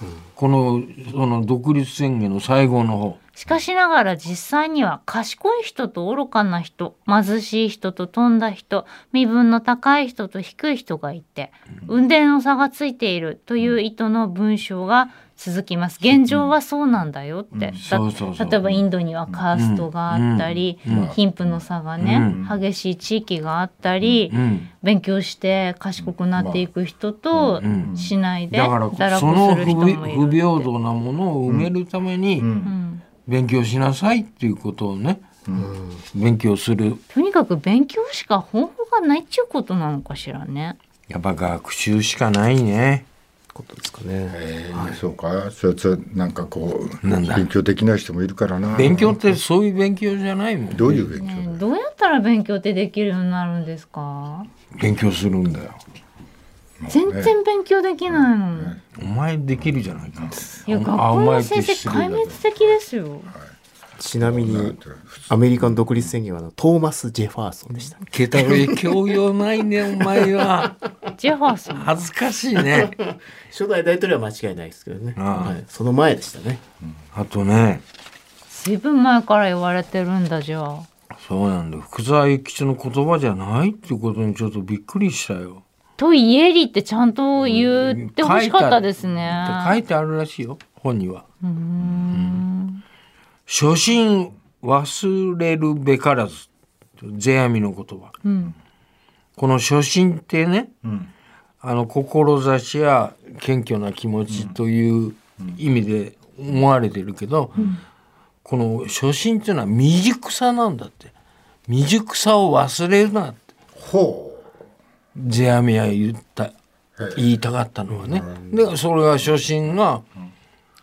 このその独立宣言の最後の方しかしながら実際には賢い人と愚かな人貧しい人と富んだ人身分の高い人と低い人がいて運命の差がついているという意図の文章が続きます現状はそうなんだよって、だそうそうそう例えばインドにはカーストがあったり、貧富の差がね、激しい地域があったり、ん勉強して賢くなっていく人と、しないでだか堕落らするそ人の不びもいる不平等なものを埋めるためにうん勉強しなさいっていうことをね、勉強するとにかく勉強しか方法がないっちゅうことなのかしらね。やっぱ学習しかないね。ことですかねええそうかそいつはなんかこうなんだ勉強できない人もいるからな勉強ってそういう勉強じゃないもん。どういう勉強ねえどうやったら勉強ってできるようになるんですか勉強するんだよ。全然勉強できないの。お前できるじゃないか。いや、あ学お校前のって先失生礼だ壊滅的ですよ。ちなみにアメリカの独立宣言はあのトーマス・ジェファーソンでしたねケタロイ教養な いね、お前は。ジェファーソン。恥ずかしいね。初代大統領は間違いないですけどね、ああはい、その前でしたねあとね、随分前から言われてるんだ、じゃあ。そうなんだよ。福沢諭吉の言葉じゃないっていうことにちょっとびっくりしたよ。と言えりってちゃんと言ってほしかったですね。書いてあるらしいよ、本には。初心忘れるべからず。世阿弥の言葉。うん。この初心ってね、あの志や謙虚な気持ちという意味で思われてるけど、この初心っていうのは未熟さなんだって未熟さを忘れるなってほ世阿弥は言った言いたかったのはね。でそれが初心が